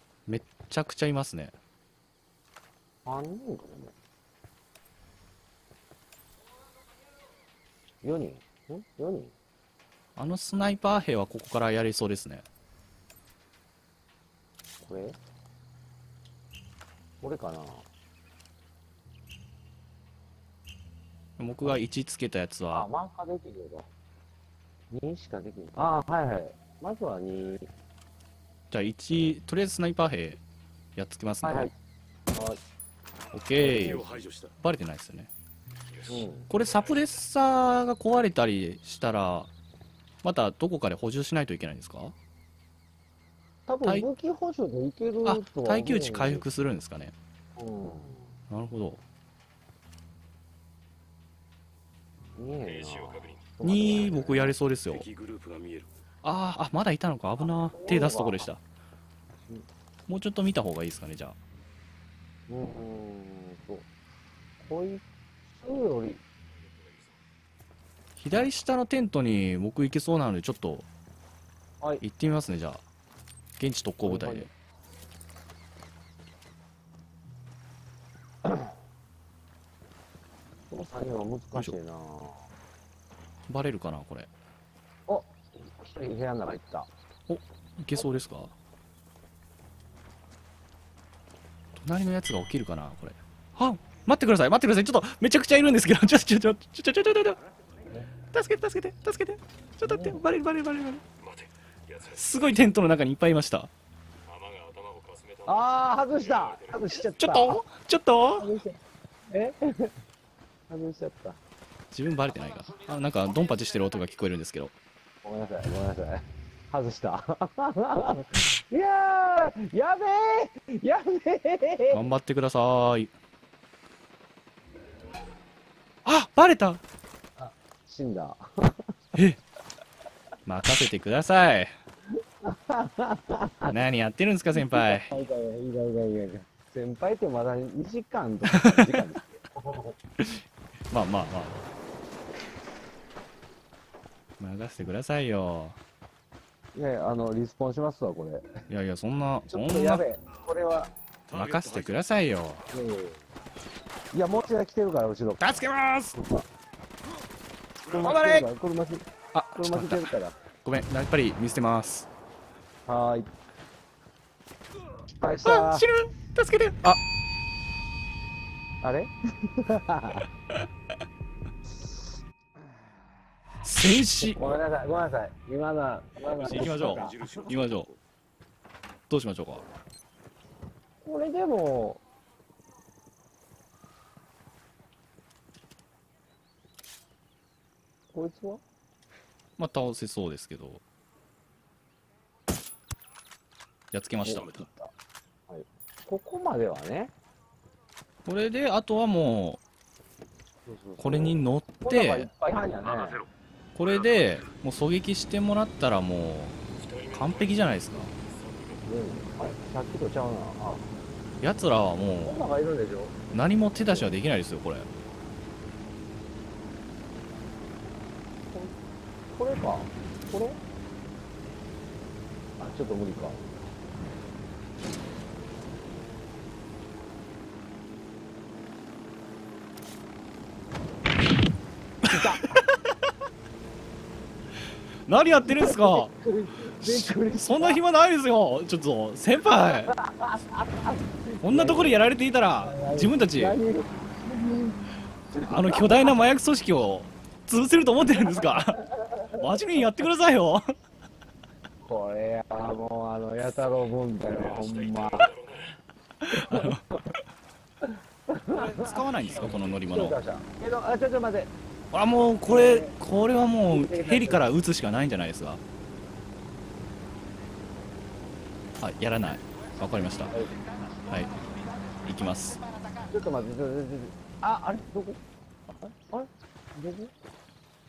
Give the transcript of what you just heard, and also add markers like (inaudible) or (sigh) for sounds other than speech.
めっちゃくちゃいますね三人かな。四人？ん？四人？あのスナイパー兵はここからやりそうですねこれ？これかな僕が1つけたやつあ、はマーカーできるよ。2しかできない。あ、はいはい。まずは2。じゃあ1とりあえずスナイパー兵やっつけますね、はいはい。はい。オッケー排除したバレてないですよねうん。これサプレッサーが壊れたりしたらまたどこかで補充しないといけないんですか？多耐分武器補助でいけるとは耐久値回復するんですかねうん。なるほど見え兵士を確認2僕やれそうですよ。敵グループが見える。あーあまだいたのか。危な。手出すとこでした。うんもうちょっと見た方がいいですかねじゃあ。うんうんと。こいつより、左下のテントに僕行けそうなのでちょっとはい。行ってみますねじゃあ。現地特攻部隊で、この作業は難しいなバレるかなこれお一人部屋の中行った。いけそうですか？隣のやつが起きるかなこれは待ってください待ってくださいちょっとめちゃくちゃいるんですけど (laughs) ちょちょちょちょちょちょちょちょ助けて助けて助けてちょっと待ってバレるバレるバレるすごいテントの中にいっぱいいましたあー、外した外しちゃった。ちょっとちょっと。え外しちゃった。自分バレてないかあなんかドンパチしてる音が聞こえるんですけどごめんなさい、ごめんなさい。外した。(laughs) いやー、やべえやべえ頑張ってくださいあバレた死んだ。え任せてください何やってるんですか先輩 (laughs) いやいやいやいやいやいや先輩ってまだ2時間とか3時間ですよ。まあまあまあ。任せてくださいよ。いやいや、あの、リスポンしますわ、これ。いやいやそんなちょそんなっとやべえ。これは、任せてくださいよ。いやもう一台来てるから、後ろ。助けます。車頑張れ。来てるから、車来あ車来てるから。ごめんやっぱり見捨てます。はーい。失敗したあ死ぬ。助けて。あ。あれ？(laughs) 戦士ごめんなさい、ごめんなさい。今のは、行きましょう。行きましょう。どうしましょうか？これでも、こいつは？まあ倒せそうですけど。やっつけました。はい。ここまではね。これであとはもうこれに乗って。っぱい入んやね。これでもう狙撃してもらったらもう完璧じゃないですか。さっきとちゃうな。あ、奴らはもなのがいるんでしょ？う何も手出しはできないですよこれ。これか。これ？あ、ちょっと無理か。何やってるんです。かそんな暇ないですよ。ちょっと先輩。こんなところやられていたら自分たち何あの巨大な麻薬組織を潰せると思ってるんですか？真面目にやってくださいよ。これや、もうあの、やたろう文化よ、ほんま。使わないんですか？この乗り物。ちょっと待って。あもうこれこれはもうヘリから撃つしかないんじゃないですか？あやらない。わかりました。はい。行きます。ちょっと待って、ちょっと待って。あ、あれ？どこ？ああれ？どこ？